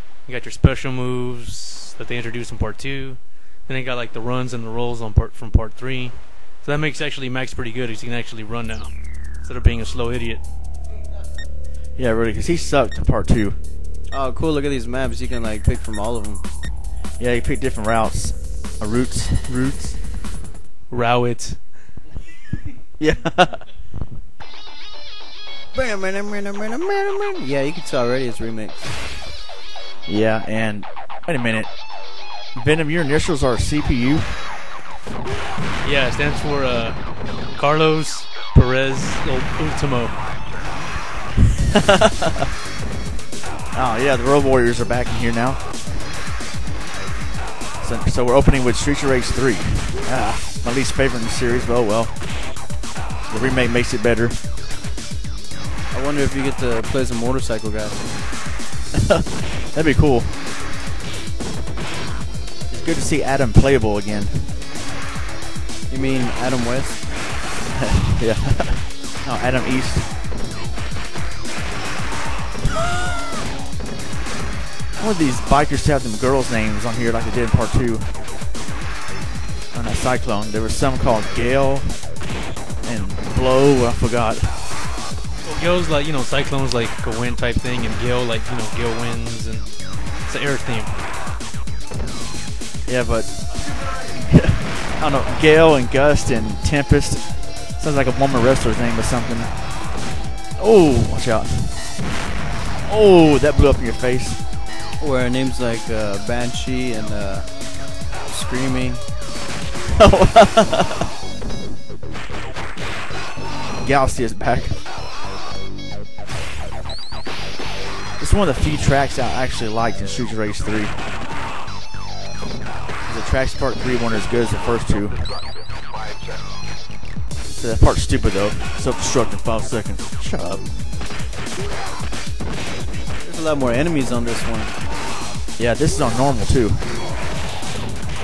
You got your special moves that they introduced in part two. Then they got like the runs and the rolls on part from part three. So that makes actually Max pretty good because he can actually run now instead of being a slow idiot. Yeah, really, because he sucked in part two. Oh, cool! Look at these maps. You can like pick from all of them. Yeah, you pick different routes, uh, routes, routes. Row it. Yeah. Yeah, you can tell already it's remix. yeah, and wait a minute. Venom, your initials are CPU. Yeah, it stands for uh, Carlos Perez Ul- Ultimo. Oh yeah, the Road Warriors are back in here now. So, so we're opening with Streets of Rage 3. Ah, my least favorite in the series, but oh well. The remake makes it better. I wonder if you get to play as a motorcycle guy. That'd be cool. It's good to see Adam playable again. You mean Adam West? yeah. Oh, Adam East. I want these bikers to have them girls' names on here like they did in part two. On that Cyclone. There was some called Gale and Blow, I forgot. Well, Gale's like, you know, Cyclone's like a wind type thing, and Gale, like, you know, Gale winds, and it's an air theme. Yeah, but I don't know. Gale and Gust and Tempest sounds like a woman wrestler's name or something. Oh, watch out! Oh, that blew up in your face. Where names like uh, Banshee and uh, screaming. Galaxy is back. It's one of the few tracks I actually liked in Streets Rage 3. The tracks part 3 weren't as good as the first two. So that part's stupid though. Self-destruct in 5 seconds. Shut up. There's a lot more enemies on this one. Yeah, this is on normal too.